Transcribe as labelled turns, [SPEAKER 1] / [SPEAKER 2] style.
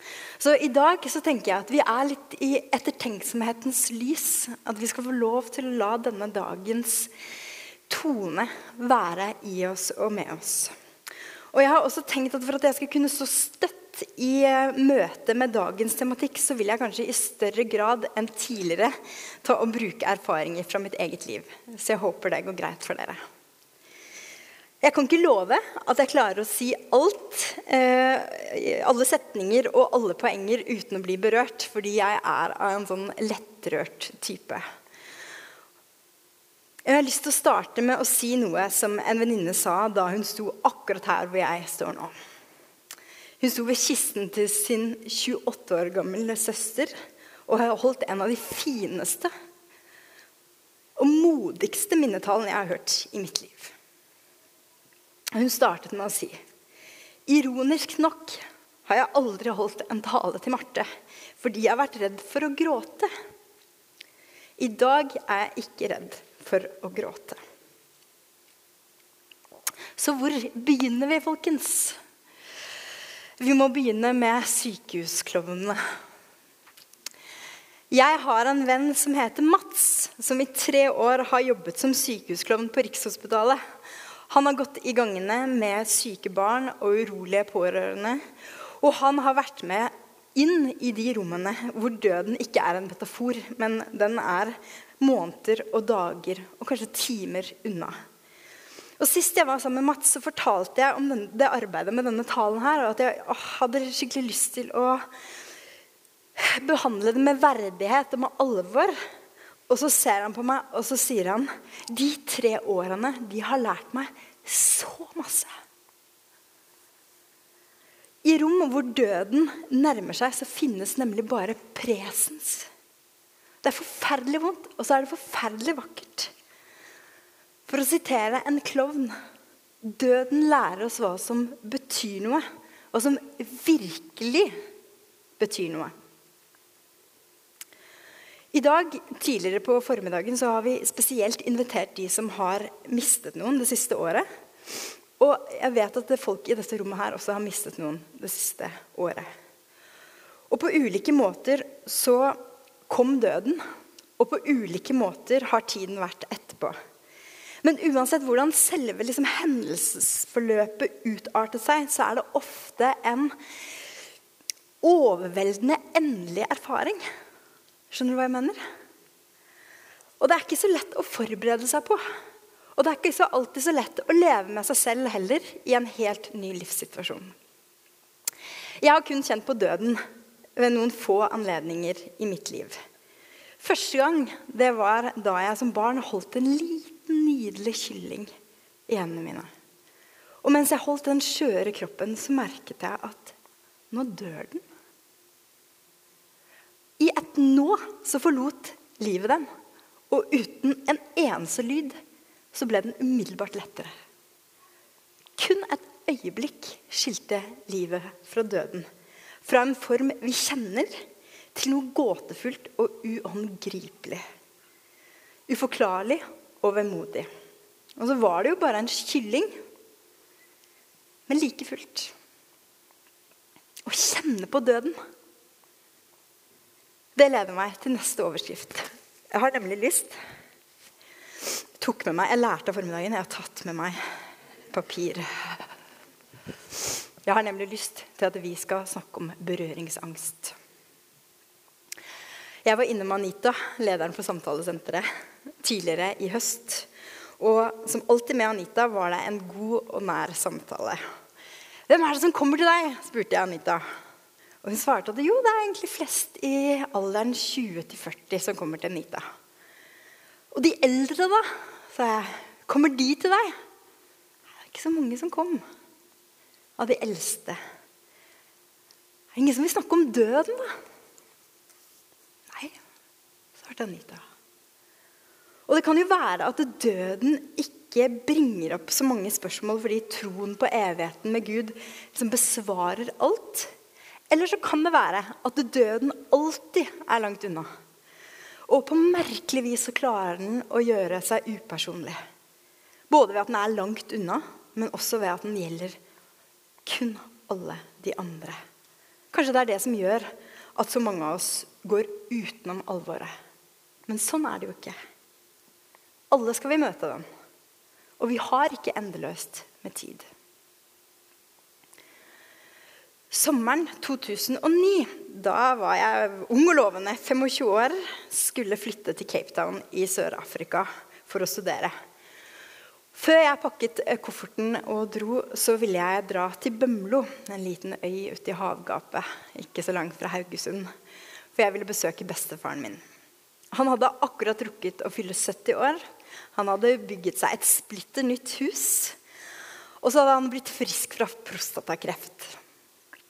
[SPEAKER 1] Så i dag så tenker jeg at vi er litt i ettertenksomhetens lys. At vi skal få lov til å la denne dagens tone være i oss og med oss. Og jeg har også tenkt at For at jeg skal kunne stå støtt i eh, møte med dagens tematikk, så vil jeg kanskje i større grad enn tidligere ta og bruke erfaringer fra mitt eget liv. Så jeg håper det går greit for dere. Jeg kan ikke love at jeg klarer å si alt, eh, alle setninger og alle poenger uten å bli berørt, fordi jeg er av en sånn lettrørt type. Jeg har lyst til å starte med å si noe som en venninne sa da hun sto akkurat her hvor jeg står nå. Hun sto ved kisten til sin 28 år gamle søster og har holdt en av de fineste og modigste minnetalene jeg har hørt i mitt liv. Hun startet med å si Ironisk nok har jeg aldri holdt en tale til Marte fordi jeg har vært redd for å gråte. I dag er jeg ikke redd for å gråte. Så hvor begynner vi, folkens? Vi må begynne med sykehusklovnene. Jeg har en venn som heter Mats, som i tre år har jobbet som sykehusklovn på Rikshospitalet. Han har gått i gangene med syke barn og urolige pårørende. Og han har vært med inn i de rommene hvor døden ikke er en metafor, men den er måneder og dager og kanskje timer unna. Og Sist jeg var sammen med Mats, så fortalte jeg om den, det arbeidet med denne talen. her, og At jeg å, hadde skikkelig lyst til å behandle det med verdighet og med alvor. Og så ser han på meg, og så sier han de tre årene de har lært meg så masse. I rom hvor døden nærmer seg, så finnes nemlig bare presens. Det er forferdelig vondt, og så er det forferdelig vakkert. For å sitere en klovn døden lærer oss hva som betyr noe, og som virkelig betyr noe. I dag tidligere på formiddagen så har vi spesielt invitert de som har mistet noen det siste året. Og jeg vet at folk i dette rommet her også har mistet noen det siste året. Og på ulike måter så kom døden. Og på ulike måter har tiden vært etterpå. Men uansett hvordan selve liksom hendelsesforløpet utartet seg, så er det ofte en overveldende endelig erfaring. Skjønner du hva jeg mener? Og det er ikke så lett å forberede seg på. Og det er ikke så alltid så lett å leve med seg selv heller i en helt ny livssituasjon. Jeg har kun kjent på døden ved noen få anledninger i mitt liv. Første gang det var da jeg som barn holdt en liten nydelig kylling i hendene mine. Og mens jeg holdt den skjøre kroppen, så merket jeg at nå dør den. I et nå så forlot livet den. Og uten en eneste lyd så ble den umiddelbart lettere. Kun et øyeblikk skilte livet fra døden. Fra en form vi kjenner, til noe gåtefullt og uhåndgripelig. Uforklarlig og vemodig. Og så var det jo bare en kylling, men like fullt. Å kjenne på døden, det leder meg til neste overskrift. Jeg har nemlig lyst tok med meg, Jeg lærte av formiddagen. Jeg har tatt med meg papir. Jeg har nemlig lyst til at vi skal snakke om berøringsangst. Jeg var inne med Anita, lederen for samtalesenteret, tidligere i høst. Og som alltid med Anita var det en god og nær samtale. 'Hvem er det som kommer til deg?' spurte jeg Anita. Og hun svarte at jo, det er egentlig flest i alderen 20-40 som kommer til Anita. Og de eldre, da? sa jeg. Kommer de til deg? Det er ikke så mange som kom. Av de eldste. Det er ingen som vil snakke om døden, da. Nei, svarte Anita. Og det kan jo være at døden ikke bringer opp så mange spørsmål fordi troen på evigheten med Gud liksom besvarer alt. Eller så kan det være at døden alltid er langt unna. Og på merkelig vis så klarer den å gjøre seg upersonlig. Både ved at den er langt unna, men også ved at den gjelder kun alle de andre. Kanskje det er det som gjør at så mange av oss går utenom alvoret. Men sånn er det jo ikke. Alle skal vi møte dem. Og vi har ikke endeløst med tid. Sommeren 2009, da var jeg ung og lovende, 25 år, skulle flytte til Cape Town i Sør-Afrika for å studere. Før jeg pakket eh, kofferten og dro, så ville jeg dra til Bømlo, en liten øy ute i havgapet, ikke så langt fra Haugesund. For jeg ville besøke bestefaren min. Han hadde akkurat rukket å fylle 70 år. Han hadde bygget seg et splitter nytt hus. Og så hadde han blitt frisk fra prostatakreft.